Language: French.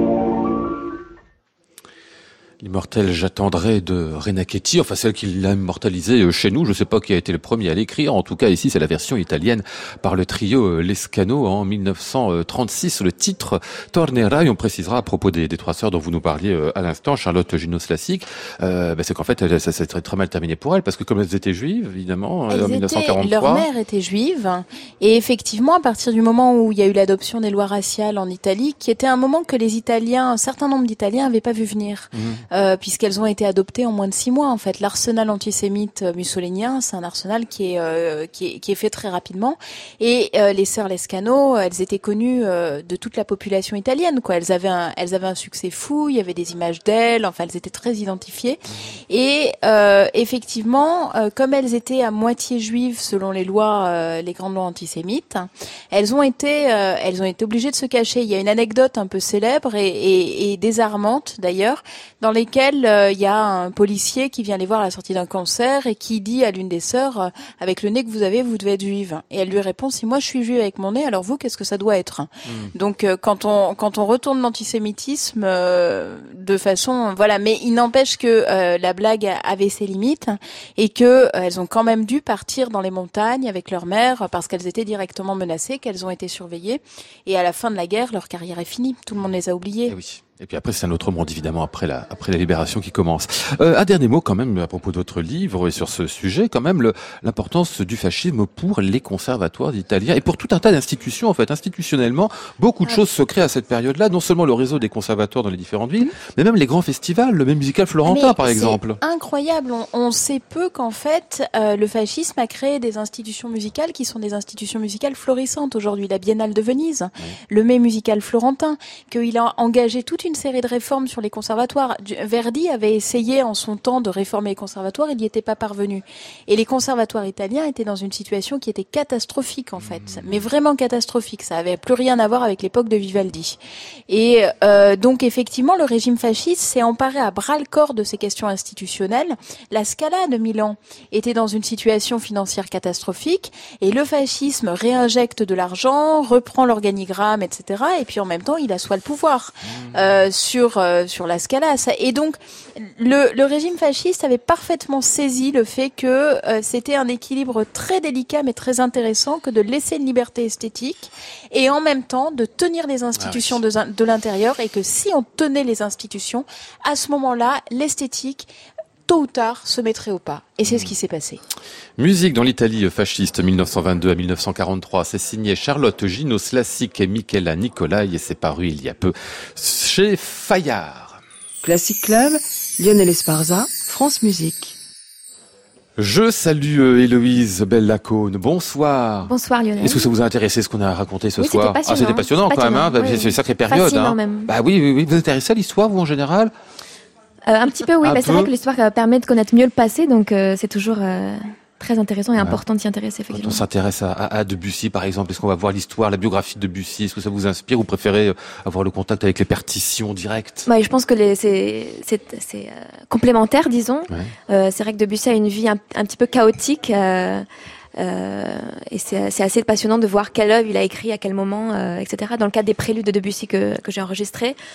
L'immortel J'attendrai de Renachetti, enfin celle qui l'a immortalisé euh, chez nous, je ne sais pas qui a été le premier à l'écrire, en tout cas ici c'est la version italienne par le trio euh, Lescano en 1936, le titre Tornerai, on précisera à propos des, des trois sœurs dont vous nous parliez euh, à l'instant, Charlotte Ginos Lassic, euh, bah, c'est qu'en fait elle, ça s'est très, très mal terminé pour elle, parce que comme elles étaient juives, évidemment, Elles en étaient- 1943... leur mère était juive. Et effectivement, à partir du moment où il y a eu l'adoption des lois raciales en Italie, qui était un moment que les Italiens, un certain nombre d'Italiens n'avaient pas vu venir, Mhm. euh, puisqu'elles ont été adoptées en moins de six mois. En fait, l'arsenal antisémite euh, mussolinien, c'est un arsenal qui est, euh, qui est, qui est fait très rapidement. Et euh, les sœurs Lescano, elles étaient connues euh, de toute la population italienne. Quoi. Elles, avaient un, elles avaient un succès fou, il y avait des images d'elles, enfin, elles étaient très identifiées. Et euh, effectivement, euh, comme elles étaient à moitié juives selon les lois, euh, les grandes lois antisémites, elles ont été, euh, elles ont été obligées de se cacher. Il y a une anecdote un peu célèbre et, et, et désarmante d'ailleurs, dans lesquelles euh, il y a un policier qui vient les voir à la sortie d'un concert et qui dit à l'une des sœurs, euh, avec le nez que vous avez, vous devez être juive. Et elle lui répond, si moi je suis juive avec mon nez, alors vous, qu'est-ce que ça doit être? Donc euh, quand on quand on retourne l'antisémitisme euh, de façon voilà, mais il n'empêche que euh, la blague avait ses limites et que euh, elles ont quand même dû partir dans les montagnes avec leur mère parce qu'elles étaient directement menacées, qu'elles ont été surveillées et à la fin de la guerre, leur carrière est finie. Tout le monde les a oubliées. Eh oui. Et puis après, c'est un autre monde, évidemment, après la, après la libération qui commence. Euh, un dernier mot, quand même, à propos de votre livre et sur ce sujet, quand même, l'importance du fascisme pour les conservatoires italiens et pour tout un tas d'institutions, en fait. Institutionnellement, beaucoup de choses se créent à cette période-là. Non seulement le réseau des conservatoires dans les différentes villes, mais même les grands festivals, le même musical florentin, Mais par exemple. Incroyable. On, on sait peu qu'en fait, euh, le fascisme a créé des institutions musicales qui sont des institutions musicales florissantes aujourd'hui. La Biennale de Venise, le Mai musical florentin, qu'il a engagé toute une série de réformes sur les conservatoires. Verdi avait essayé en son temps de réformer les conservatoires, il n'y était pas parvenu. Et les conservatoires italiens étaient dans une situation qui était catastrophique en fait, mais vraiment catastrophique. Ça avait plus rien à voir avec l'époque de Vivaldi. Et euh, donc effectivement, le régime fasciste s'est emparé à bras le corps de ces questions institutionnelles. La Scala de Milan était dans une situation financière catastrophique et le fascisme réinjecte de l'argent, reprend l'organigramme, etc. Et puis en même temps, il assoit le pouvoir euh, sur euh, sur la Scala. Et donc le, le régime fasciste avait parfaitement saisi le fait que euh, c'était un équilibre très délicat mais très intéressant que de laisser une liberté esthétique et en même temps de tenir les institutions de, de l'intérieur et que si on tenait les institutions, à ce moment-là, l'esthétique tôt ou tard se mettrait au pas. Et c'est ce qui s'est passé. Musique dans l'Italie fasciste 1922 à 1943. C'est signé Charlotte Gino Slassic et Michela Nicolai et c'est paru il y a peu chez Fayard. Classic Club, Lionel Esparza, France Musique. Je salue euh, Héloïse Bellacone. Bonsoir. Bonsoir Lionel. Est-ce que ça vous a intéressé ce qu'on a raconté ce Oui, c'était soir? Passionnant. Ah, c'était passionnant, quand même. Hein oui, c'est une sacrée période. Hein. même. Bah oui, oui, oui. Vous vous intéressez à l'histoire, vous, en général? Un petit peu oui, bah, c'est vrai que l'histoire euh, permet de connaître mieux le passé, donc euh, c'est toujours euh, très intéressant et important de s'y intéresser Quand on effectivement. s'intéresse à, à, à Debussy, par exemple, est-ce qu'on va voir l'histoire, la biographie de Debussy? Est-ce que ça vous inspire? Ou préférez euh, avoir le contact avec les partitions directes? Ouais, je pense que les- c'est c'est c'est, euh, complémentaire, disons. Ouais. Euh, c'est vrai que Debussy a une vie un, un petit peu chaotique. euh, euh, et c'est c'est assez passionnant de voir quelle œuvre il a écrit, à quel moment, euh, etc. Dans le cadre des préludes de Debussy que, que j'ai enregistrés,